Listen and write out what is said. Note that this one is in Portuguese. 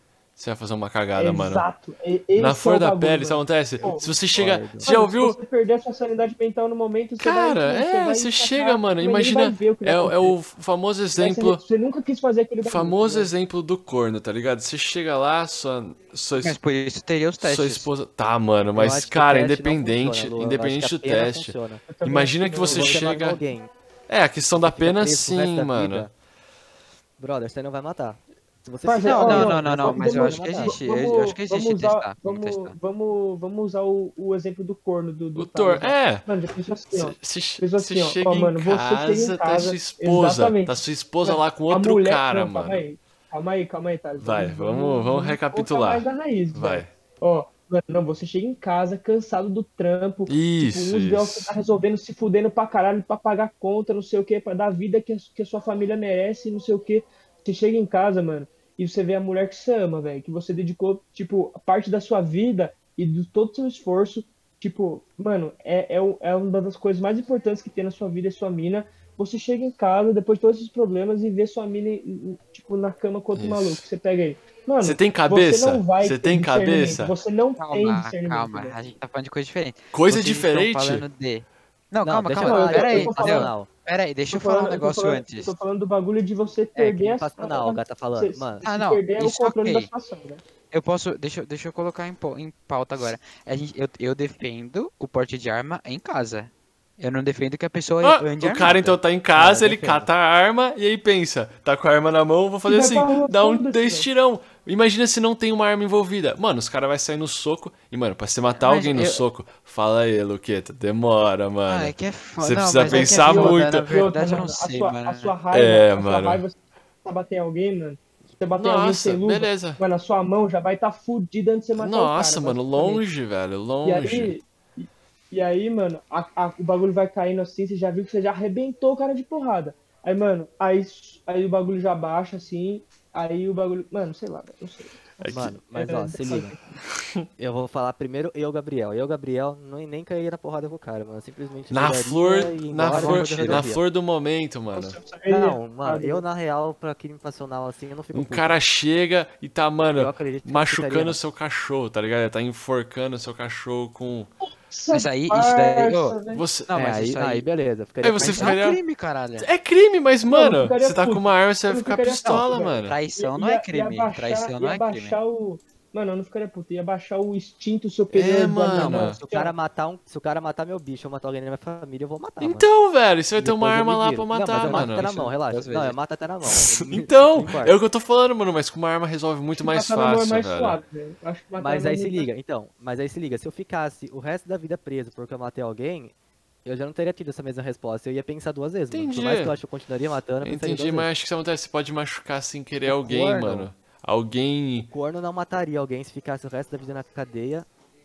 Você vai fazer uma cagada, mano. Exato. E- esse é Na o flor da bagulho, pele, mano. isso acontece. Pô, Se você chega. concordo. Você já Mano, ouviu? Se você perder a sua sanidade mental no momento, você Cara, vai, é, vai você encaixar, chega, mano. mas ele vai Imagina. ver o que É, vai é acontecer. o famoso Vai ser- exemplo. Você nunca quis fazer aquele bagulho, Famoso né? exemplo do corno, tá ligado? Você chega lá, sua. sua Mas por isso teria os Sua testes. esposa. Tá, mano, eu mas, acho que o cara, teste não independente. funciona, Luan. Eu acho que independente a do pena teste. funciona. Eu também Imagina acho que você não- Você mata chega- alguém, fica É, a questão da pena, preso pro resto sim, da mano. vida. Brother, você não vai matar. Se você Parça, fizer ó, alguma ó, não, coisa, não, não, você mas eu vai acho que matar. existe. eu- eu acho que existe vamos usar, testar, vamos Vamos, testar. vamos- vamos usar o, o exemplo do corno do, do O Thor, Thales, né? é. Mano, já pensou assim, ó. Você Fez assim, ó, chega ó, em mano, você chega em casa, tá casa, sua esposa. exatamente. Tá sua esposa Mano, lá com a outro mulher- cara, não, Calma mano. aí, calma aí, calma aí, Thales. Vai, vamos, vamos focar mais recapitular. na raiz, velho. Vai. Ó, mano, não, você chega em casa cansado do trampo. Isso, tipo, uns você isso. tá resolvendo, se fudendo pra caralho, pra pagar conta, não sei o que, pra dar a vida que a, que a sua família merece, não sei o que. Você chega em casa, mano, e você vê a mulher que você ama, velho, que você dedicou, tipo, parte da sua vida e de todo o seu esforço. Tipo, mano, é, é, o- é uma das coisas mais importantes que tem na sua vida, é sua mina. Você chega em casa, depois de todos esses problemas, e vê sua mina, em- em- tipo, na cama com outro Isso. maluco. Você pega aí. Mano, Você tem cabeça? você não vai Você ter tem discernimento, cabeça? Você não tem Calma, discernimento. calma. velho. A gente tá falando de coisa diferente. Coisa Vocês estão diferente? falando de- Não, Não, calma, deixa calma. eu- eu- Pera aí, eu tô entendeu? falando- passional. Pera aí, deixa eu Tô falar um falando- eu tô negócio falando- antes. Eu tô falando do bagulho de você É, perder que a passional, o gato tá falando. Você- Mano, Ah, se não, perder o isso controle ok. da situação, né? Eu posso. Deixa, eu- deixa eu colocar em, pau- em pauta agora. A gente, eu, eu defendo o porte de arma em casa. Eu não defendo que a pessoa Ah, ande o cara armada. então tá em casa, Ah, ele defendo. cata a arma e aí pensa, tá com a arma na mão, vou fazer Vai assim, pra rua, dá um foda-se, dois velho. tirão. Imagina se não tem uma arma envolvida. Mano, os caras vai sair no soco. E, mano, pra você matar Mas alguém no eu- soco, fala aí, Luqueta, demora, mano. Ah, é que é foda. Você Não, precisa mas é que é pensar foda, muito. Na verdade, eu mano, não sei, a sua, mano. A sua raiva, É, a sua mano. raiva, você bater em alguém, mano. Você bater em alguém Nossa, sem luva, beleza. mano, a sua mão já vai estar tá fudida antes de você matar o cara, Nossa, mano, basicamente. longe, velho, E longe. aí, e- e aí mano, a- a- o bagulho vai caindo assim, você já viu que você já arrebentou o cara de porrada. Aí, mano, aí, aí o bagulho já baixa assim, aí o bagulho. Mano, sei lá, velho, não sei. É que- mano, mas ó, se liga. Eu vou falar primeiro eu, Gabriel. Eu, Gabriel, não, nem cairia na porrada com o cara, mano. Simplesmente. Na chegaria flor, e ia na embora, flor, ia pra na rodovia. flor do momento, mano. Não, mano, eu na real, pra crime passional assim, eu não fico. Um puto. cara chega e tá, Eu mano, acredito que eu machucando ficaria- o seu cachorro, tá ligado? Ele Tá enforcando seu cachorro com. Mas aí, isso daí. ô, Você. Não, É, mas aí, isso aí. aí beleza. Aí Ficaria você Mas mais- isso é ficaria- um crime, caralho. É crime, mas, eu mano, ficaria você tá puto. com uma arma, você Eu vai não ficar ficaria pistola, puto, mano. Traição não é crime. Traição não é crime. O... Mano, eu não ficaria puto, ia baixar o instinto É, superior do mano. animal. Se o cara matar um, se o cara matar meu bicho, eu matar alguém da minha família, eu vou matar. mano. Então, velho, você vai ter uma Depois eu arma me lá viro. pra não, mas matar, eu Mato até na mano. mão, relaxa. Duas Não, eu vezes. mato até na mão. Não me- Então, não me importa. é o que eu tô falando, mano, mas com uma arma resolve muito mais Matar na mão é fácil, mais velho. suave, velho. Acho que matar Mas na aí mão se é mais- liga, então. Mas aí se liga, se eu ficasse o resto da vida preso porque eu matei alguém, eu já não teria tido essa mesma resposta. Eu ia pensar duas vezes. mano. Entendi. Por mais que eu acho que eu continuaria tá matando, eu pensaria Entendi, duas mas vezes. acho que isso acontece, você pode machucar sem querer alguém, corno. mano. Alguém. Corno não mataria alguém se ficasse o resto da vida na cadeia.